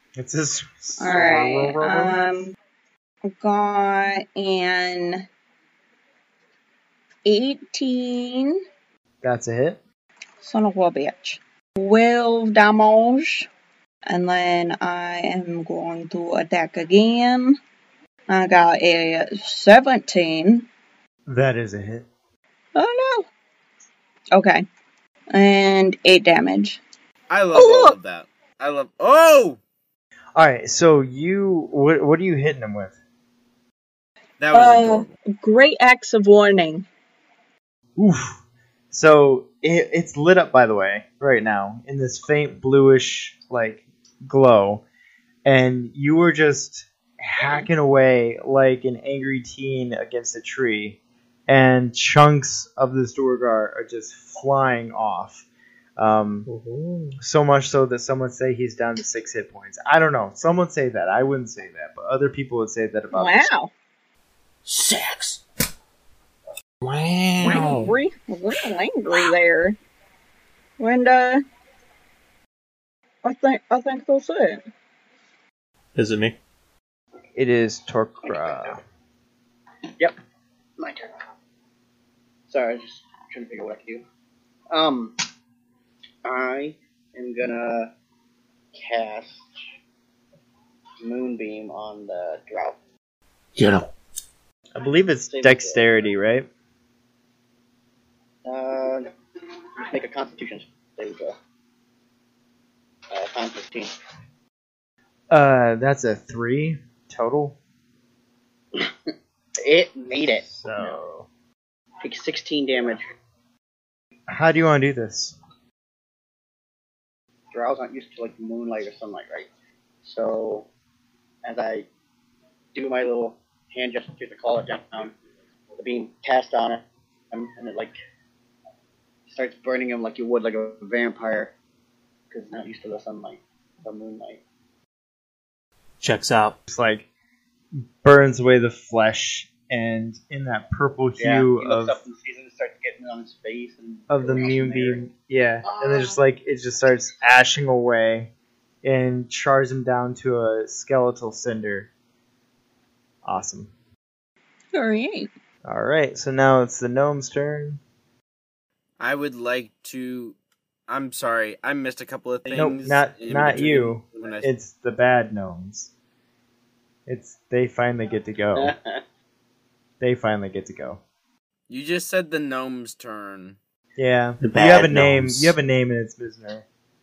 It's a s- All right. Um, got an eighteen. That's a hit. Son of a bitch. Twelve damage, and then I am going to attack again. I got a seventeen. That is a hit. Oh no. Okay, and eight damage. I love Oh, all look. of that. I love. Oh, All right, so you what what are you hitting him with? that was Uh, adorable. Great acts of warning. Oof. So it, it's lit up, by the way, right now in this faint bluish like glow, and you were just hacking away like an angry teen against a tree, and chunks of this Dorgar are just flying off. Um, so much so that someone say he's down to six hit points. I don't know. Someone say that. I wouldn't say that, but other people would say that about. this. Wow. Six. Wow. Re- real angry there. And uh, I think I think that's it. Is it me? It is Torkra. My turn. Sorry, I was just trying to figure out what I could do. Um, I am gonna cast Moonbeam on the drought. You know. I believe it's Same dexterity, right? Uh, make a Constitution save. Uh, uh, con 15. Uh, that's a three total. It made it. So, Take 16 damage. how do you want to do this? Drow's aren't used to like moonlight or sunlight, right? So, as I do my little hand gesture to call it down, um, the beam cast on it, and, and it like starts burning him like you would like a vampire, because it's not used to the sunlight, the moonlight. Checks out. It's like burns away the flesh, and in that purple Yeah, hue he of looks up and sees it and starts getting on his face and of the moon beam. Yeah, and then just like it just starts ashing away and chars him down to a skeletal cinder. Awesome. All right. All right, so now it's the gnome's turn. I would like to. I'm sorry, I missed a couple of things. Nope, not in not between you. when I- It's the bad gnomes. It's they finally get to go. They finally get to go. you just said the gnome's turn. Yeah, The you have a bad name. gnomes. You have a name, and it's Misner.